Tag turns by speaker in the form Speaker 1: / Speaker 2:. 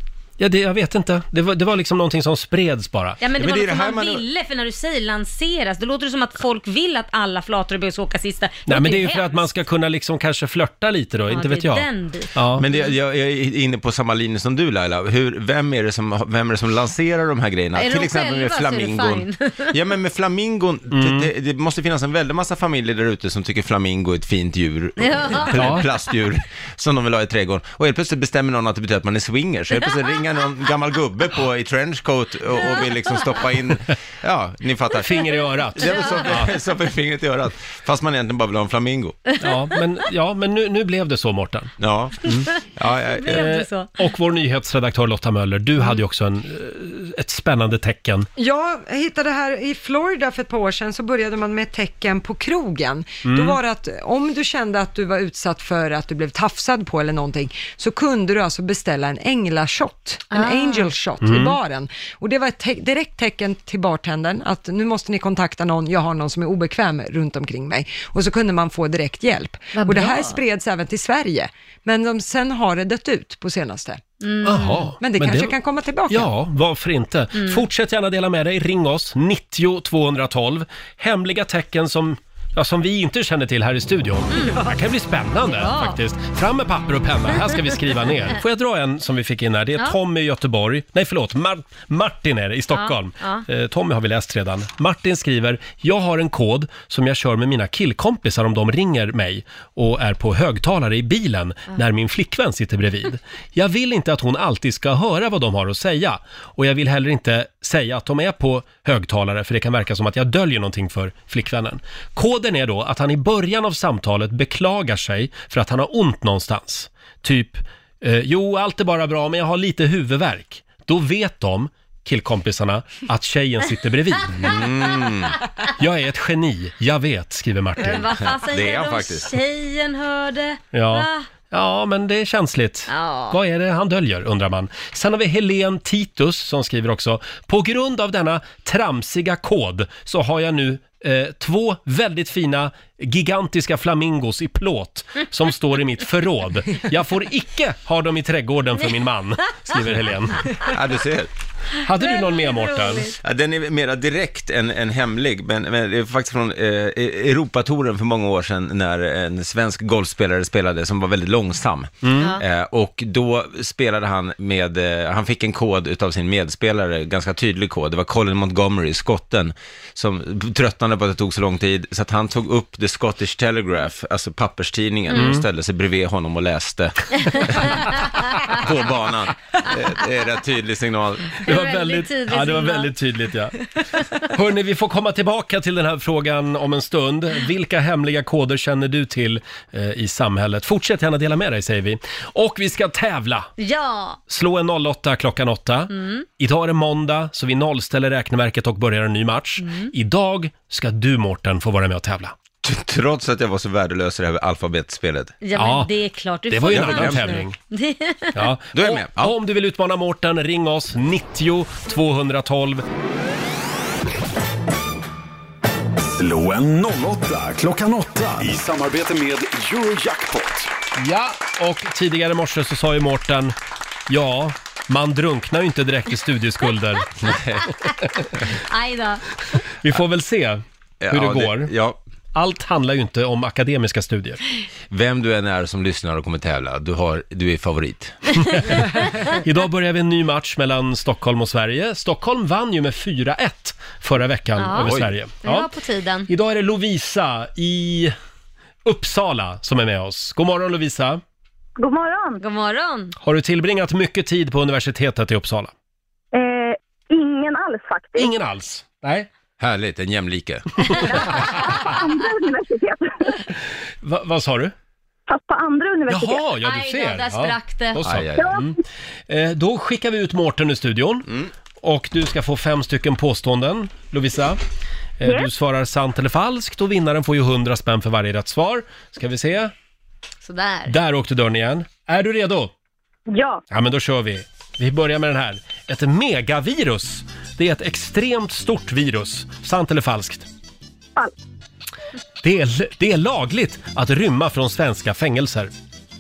Speaker 1: Ja, det, jag vet inte. Det var, det var liksom någonting som spreds bara.
Speaker 2: Ja, men det var något som man ville, för när du säger lanseras, då låter det som att folk vill att alla flatorbuss ska åka sista.
Speaker 1: Nej, men det är ju
Speaker 2: hemskt.
Speaker 1: för att man ska kunna liksom kanske flörta lite då, inte
Speaker 2: det
Speaker 1: vet
Speaker 2: är
Speaker 1: jag.
Speaker 2: den biten.
Speaker 1: Ja.
Speaker 3: Men det, jag, jag är inne på samma linje som du Laila. Hur, vem, är det som, vem är det som lanserar de här grejerna?
Speaker 2: Är det
Speaker 3: Till
Speaker 2: de
Speaker 3: exempel med
Speaker 2: själva så är det
Speaker 3: flamingon.
Speaker 2: fine.
Speaker 3: Ja men med flamingon, det, det, det måste finnas en väldig massa familjer där ute som tycker flamingo är ett fint djur,
Speaker 2: Ja.
Speaker 3: pl- plastdjur, som de vill ha i trädgården. Och helt plötsligt bestämmer någon att det betyder att man är swinger. Så helt plötsligt ringer någon gammal gubbe på i trenchcoat och, och vill liksom stoppa in, ja ni fattar.
Speaker 1: Finger i örat.
Speaker 3: Ja, men som, som med fingret i örat. Fast man egentligen bara vill ha en flamingo.
Speaker 1: Ja, men, ja, men nu, nu blev det så, Mårten.
Speaker 3: Ja. Mm. ja, ja,
Speaker 2: Blev
Speaker 1: Eh,
Speaker 2: det så? Mm.
Speaker 1: och vår nyhetsredaktör Lotta Möller, du hade ju också en, eh, ett spännande tecken.
Speaker 4: Jag hittade här i Florida för ett par år sedan så började man med tecken på krogen.
Speaker 1: Mm.
Speaker 4: Då var det att om du kände att du var utsatt för att du blev tafsad på eller någonting så kunde du alltså beställa en änglashot, en
Speaker 2: Ah.
Speaker 4: angel shot
Speaker 2: Mm.
Speaker 4: i baren. Och det var ett te- direkt tecken till bartendern att nu måste ni kontakta någon, jag har någon som är obekväm runt omkring mig. Och så kunde man få direkt hjälp.
Speaker 2: Vad
Speaker 4: och det
Speaker 2: bra.
Speaker 4: här spreds även till Sverige, men de, sen har det dött ut på senaste.
Speaker 2: Mm.
Speaker 1: Jaha.
Speaker 4: Men det kanske kan komma tillbaka.
Speaker 1: Ja, varför inte?
Speaker 4: Mm.
Speaker 1: Fortsätt gärna dela med dig. Ring oss, 90 212. Hemliga tecken som, ja, som vi inte känner till här i studion. Det här kan bli spännande
Speaker 2: Mm. Ja.
Speaker 1: faktiskt. Fram med papper och penna, här ska vi skriva ner. Får jag dra en som vi fick in här? Det är
Speaker 2: Ja.
Speaker 1: Tommy i Göteborg. Nej, förlåt. Mar- Martin är det, i Stockholm.
Speaker 2: Ja,
Speaker 1: Eh, Tommy har vi läst redan. Martin skriver, jag har en kod som jag kör med mina killkompisar om de ringer mig och är på högtalare i bilen när min flickvän sitter bredvid. Jag vill inte att hon alltid ska höra vad de har att säga och jag vill heller inte säga att de är på högtalare för det kan verka som att jag döljer någonting för flickvännen. Koden är då att han i början av samtalet beklagar sig för att han har ont någonstans. Typ, eh, jo allt är bara bra men jag har lite huvudvärk. Då vet de killkompisarna att tjejen sitter bredvid. Jag är ett geni, jag vet, skriver
Speaker 2: Men
Speaker 1: Martin.
Speaker 2: vad fan säger du om tjejen hörde?
Speaker 1: Ja.
Speaker 2: Va?
Speaker 1: ja, men det är känsligt.
Speaker 2: Ja.
Speaker 1: Vad är det han döljer, undrar man. Sen har vi Helen Titus som skriver också. På grund av denna tramsiga kod så har jag nu eh, två väldigt fina gigantiska flamingos i plåt som står i mitt förråd. Jag får icke ha dem i trädgården för min man, skriver Helen.
Speaker 3: Ja, du ser.
Speaker 1: Hade du någon mer, Mårten?
Speaker 3: Ja, den är mera direkt än, än hemlig, men, men det är faktiskt från eh, Europatouren för många år sedan när en svensk golfspelare spelade som var väldigt långsam.
Speaker 5: Mm.
Speaker 3: Eh, och då spelade han med, eh, han fick en kod utav sin medspelare, ganska tydlig kod. Det var Colin Montgomery, skotten, som tröttnade på att det tog så lång tid, så att han tog upp The Scottish Telegraph, alltså papperstidningen,
Speaker 5: Mm.
Speaker 3: och ställde sig bredvid honom och läste på banan. Eh, Det är en rätt tydlig signal.
Speaker 1: Det var väldigt,
Speaker 2: tydlig
Speaker 1: ja, det var
Speaker 2: signal.
Speaker 1: väldigt tydligt ja. Hörni, vi får komma tillbaka till den här frågan om en stund. Vilka hemliga koder känner du till eh, i samhället? Fortsätt gärna dela med dig säger vi. Och vi ska tävla!
Speaker 2: Ja.
Speaker 1: Slå en 08 klockan 8.
Speaker 2: Mm.
Speaker 1: Idag är det måndag, så vi nollställer räkneverket och börjar en ny match.
Speaker 2: Mm.
Speaker 1: Idag ska du, Mårten, få vara med och tävla.
Speaker 3: Trots att jag var så värdelös i det här alfabetspelet.
Speaker 2: Ja, men det är klart. Du
Speaker 1: det var
Speaker 2: får
Speaker 1: ju en
Speaker 2: allt
Speaker 1: annan
Speaker 2: nu.
Speaker 1: tävling.
Speaker 2: Det-
Speaker 1: Ja. Då är jag med. Om du vill utmana Mårten, ring oss 90 212.
Speaker 6: Slå en 08 klockan 8 i samarbete med Eurojackpot.
Speaker 1: Ja, och tidigare i morse så sa ju Mårten, ja, man drunknar ju inte direkt i studieskulder.
Speaker 2: Aj då.
Speaker 1: Vi får väl se hur
Speaker 3: Ja,
Speaker 1: det
Speaker 3: det-
Speaker 1: går.
Speaker 3: ja.
Speaker 1: Allt handlar ju inte om akademiska studier.
Speaker 3: Vem du än är som lyssnar och kommer tävla, du, har, du är favorit.
Speaker 1: Idag börjar vi en ny match mellan Stockholm och Sverige. Stockholm vann ju med 4-1 förra veckan
Speaker 2: Ja.
Speaker 1: över
Speaker 2: Oj.
Speaker 1: Sverige.
Speaker 2: Det var på tiden.
Speaker 1: Idag är det Lovisa i Uppsala som är med oss. God morgon Lovisa!
Speaker 7: God morgon.
Speaker 2: God morgon.
Speaker 1: Har du tillbringat mycket tid på universitetet i Uppsala?
Speaker 7: Eh, ingen alls faktiskt.
Speaker 1: Ingen alls? Nej.
Speaker 3: Härligt, en jämlike.
Speaker 7: På andra universitet.
Speaker 1: Va, vad sa du?
Speaker 7: Fast på andra universitet.
Speaker 1: Jaha, ja du ser.
Speaker 2: där sprack det.
Speaker 1: Ja, då, så.
Speaker 2: Aj, aj, aj.
Speaker 1: Mm. Eh, då skickar vi ut Mårten ur studion. Och du ska få fem stycken påståenden, Lovisa. Eh,
Speaker 2: Yes.
Speaker 1: Du svarar sant eller falskt och vinnaren får ju 100 spänn för varje rätt svar. Ska vi se.
Speaker 2: Sådär.
Speaker 1: Där åkte dörren igen. Är du redo?
Speaker 7: Ja.
Speaker 1: Ja, men då kör vi. Vi börjar med den här. Ett megavirus. Det är ett extremt stort virus. Sant eller falskt?
Speaker 7: Falskt.
Speaker 1: Det är, det är lagligt att rymma från svenska fängelser.